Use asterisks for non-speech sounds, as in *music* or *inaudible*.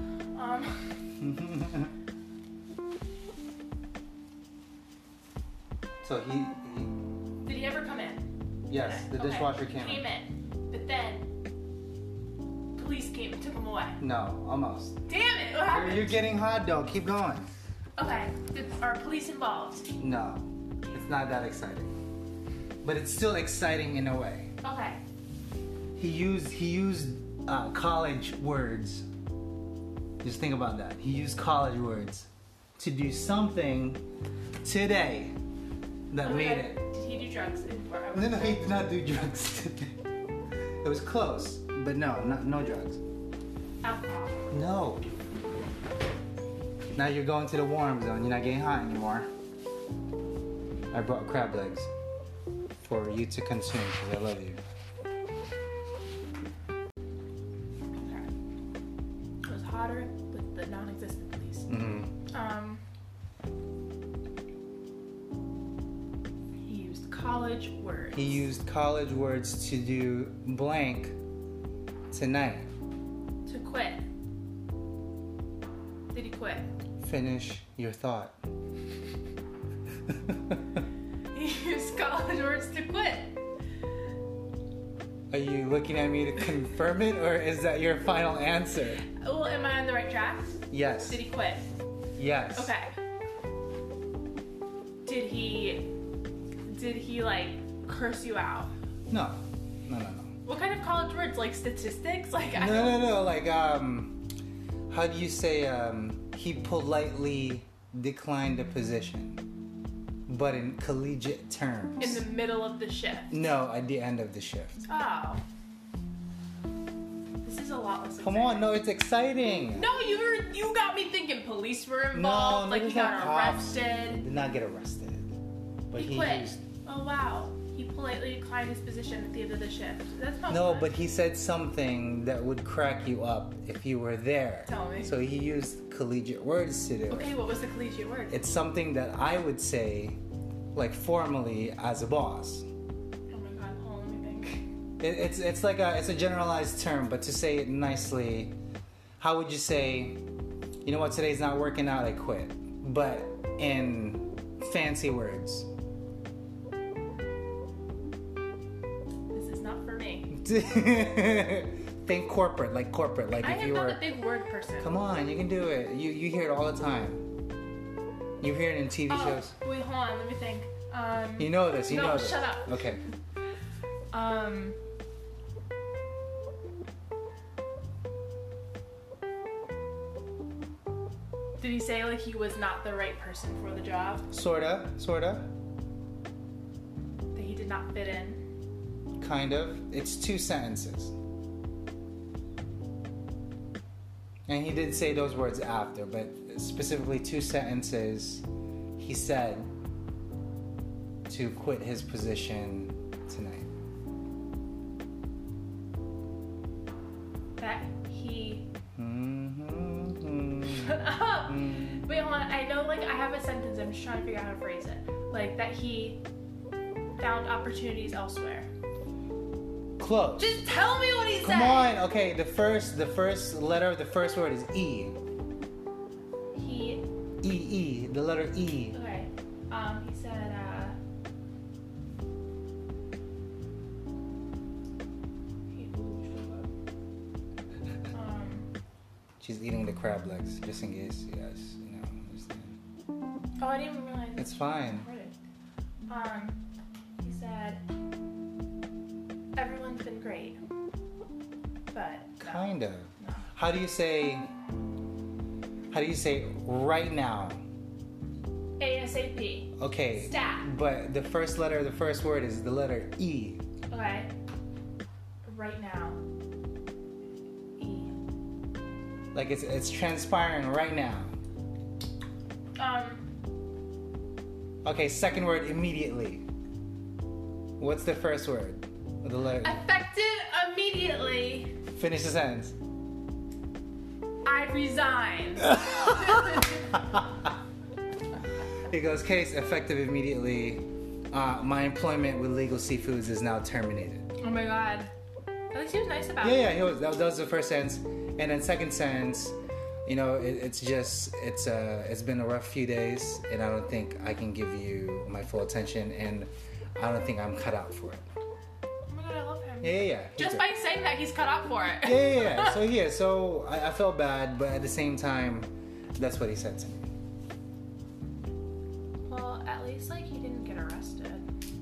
Um, So he, he did he ever come in? yes, the Okay. dishwasher He came. Came in. in, but then police came and took him away. No, almost. Damn it! What You're, happened? you're getting hot dog. Keep going. Okay, did, are police involved? No, it's not that exciting, but it's still exciting in a way. Okay. He used he used uh, college words. Just think about that. He used college words to do something today that Okay. made it. Oh Did he do drugs? in- or- No, no, he did not do drugs today. It was close, but no, not, no drugs. Alcohol. No. Now you're going to the warm zone. You're not getting hot anymore. I brought crab legs for you to consume because I love you. Okay. It was hotter with the non-existent police. Mm-hmm. Um, he used college words. He used college words to do blank tonight. to quit. Did he quit? Finish your thought. *laughs* He used college words to quit. Are you looking at me to confirm it or is that your final answer? Well, am I on the right track? Yes. Did he quit? Yes. Okay. Did he? Did he like curse you out? No. No, no, no. What kind of college words? Like statistics? Like I *laughs* No, no, no. Like, um, how do you say, um, he politely declined a position, but in collegiate terms? in the middle of the shift. no, at the end of the shift. Oh. This is a lot less. Come on, no, it's exciting. No, you were you got me thinking police were involved. no, like there's he no got cops. arrested. Did not get arrested, but He, he, quit. used. Oh wow. He politely declined his position at the end of the shift. That's not No, fun. but he said something that would crack you up if you were there. Tell me. So he used collegiate words to do it. Okay, what was the collegiate word? It's something that I would say, like formally as a boss. oh my god, hold on, let me think. It, it's it's like a it's a generalized term, but to say it nicely, how would you say, you know what, today's not working out, I quit, but in fancy words. *laughs* This is not for me. Think corporate, like corporate, like I if am you not were. a big word person. Come on, you can do it. You you hear it all the time. You hear it in TV oh, shows. Wait, hold on, let me think. Um You know this. You No, know this. shut up. Okay. um Did he say like he was not the right person for the job? Sorta, sorta, That he did not fit in? kind of. It's two sentences. And he did say those words after, but specifically two sentences. He said to quit his position tonight. That he Mm-hmm. *laughs* Wait, hold on. I know, like, I have a sentence. I'm just trying to figure out how to phrase it. Like, that he found opportunities elsewhere. Close. Just tell me what he said. Come on. Okay, the first the first letter of the first word is E. He, E E, the letter E. okay. Um, he said, uh, he- um, She's eating the crab legs, just in case you guys, you know, understand. oh, I didn't even realize. It's fine. Right. Um, he said, everyone's been great, but no, Kind of. no. How do you say? How do you say right now? ASAP. Okay. Stat. But the first letter of the first word is the letter E. Okay. Right now. E. Like it's it's transpiring right now. Um, Okay. Second word immediately. What's the first word? The letter. effective immediately, Finish the sentence. *laughs* I resign. It goes case effective immediately. Uh, my employment with Legal Seafoods is now terminated. oh my god. At least he was nice about Yeah, it. yeah, he was. That, was- that was the first sense, and then second sense, you know, it, it's just it's uh it's been a rough few days, and I don't think I can give you my full attention, and I don't think I'm cut out for it. Oh my god, I love him. Yeah, yeah, yeah. he's Just a- by saying that, he's cut out for it. yeah, yeah, yeah. So yeah, so I, I felt bad, but at the same time, that's what he said to me. Well, at least like he didn't get arrested.